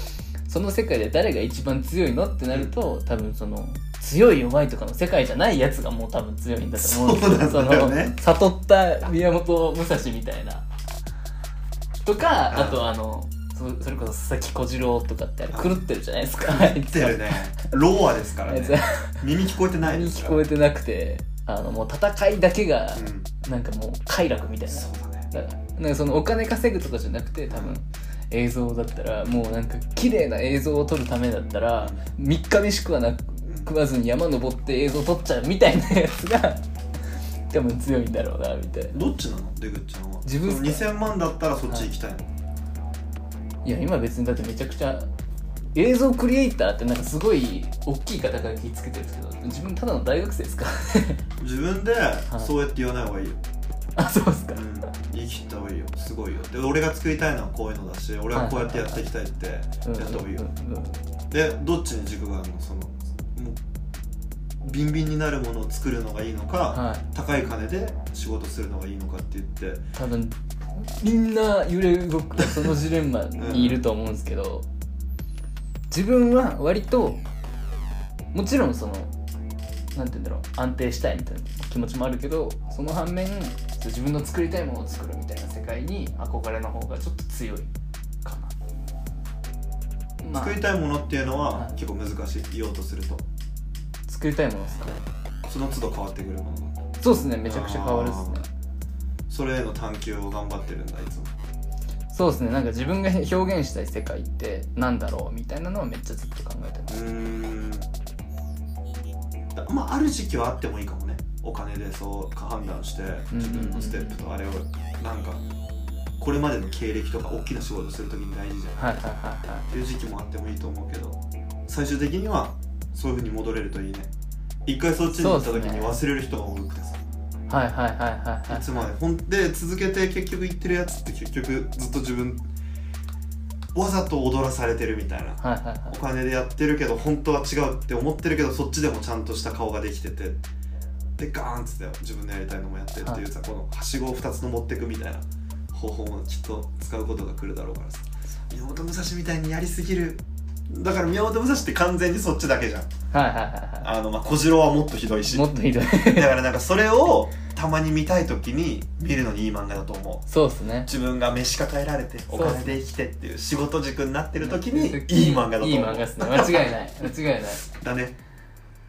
その世界で誰が一番強いのってなると多分その強い弱いとかの世界じゃないやつがもう多分強いんだと思うんですそうなんだよねその悟った宮本武蔵みたいなとかあとあのそそれこそ佐々木小次郎とかってあれ狂ってるじゃないですかあい来つてるねローアですからあいね つは耳聞こえてない何です聞からこえてなくてあのもう戦いだけがうんなんかもう快楽みたいなそうだねだからなんかそのお金稼ぐとかじゃなくて多分映像だったらもうなんか綺麗な映像を撮るためだったら3日飯食わな食わずに山登って映像撮っちゃうみたいなやつが 多分強いんだろうなみたいなどっちなの出口のは自分っすそかの2000万だったらそっち行きたいの、いや今別にだってめちゃくちゃ映像クリエイターってなんかすごい大きい肩書きつけてるんですけど自分ただの大学生ですか 自分でそうやって言わない方がいいよ、あそうですかうん、言い切った方がいいよすごいよで俺が作りたいのはこういうのだし俺はこうやってやっていきたいってやったうん方がいいようんうんでどっちに軸があるのそのもうビンビンになるものを作るのがいいのか、はい高い金で仕事するのがいいのかって言って多分みんな揺れ動くそのジレンマにいると思うんですけど、自分は割ともちろんそのなんて言うんだろう安定したいみたいな気持ちもあるけどその反面そう自分の作りたいものを作るみたいな世界に憧れの方がちょっと強いかな、まあ作、りたいものっていうのははい結構難しい言おうとすると作りたいものですかその都度変わってくるものがそうですねめちゃくちゃ変わるっすねそれへの探求を頑張ってるんだいつもそうですねなんか自分が表現したい世界ってなんだろうみたいなのはめっちゃずっと考えてますうーんだまあある時期はあってもいいかもねお金でそう判断してんうん自分のステップとあれをなんかこれまでの経歴とか大きな仕事するときに大事じゃんっはいはいはいはいていう時期もあってもいいと思うけど最終的にはそういうふうに戻れるといいね一回そっちに行った時に忘れる人が多くてさ、はいはいはいはいはいいつまでほんで続けて結局行ってるやつって結局ずっと自分わざと踊らされてるみたいなはいはいはいお金でやってるけど本当は違うって思ってるけどそっちでもちゃんとした顔ができててでガーンっつって自分のやりたいのもやってるっていうさ、このはしごを2つの持ってくみたいな方法もきっと使うことが来るだろうからさ宮本武蔵みたいにやりすぎるだから宮本武蔵って完全にそっちだけじゃんはいはいはいはあのまあ小次郎はもっとひどいいしもっとひどい だからなんかそれをたまに見たい時に見るのにいい漫画だと思うそうですね自分が飯抱えられてお金で生きてっていう仕事軸になってる時にいい漫画だと思ういい漫画ですね間違いない間 違いないだね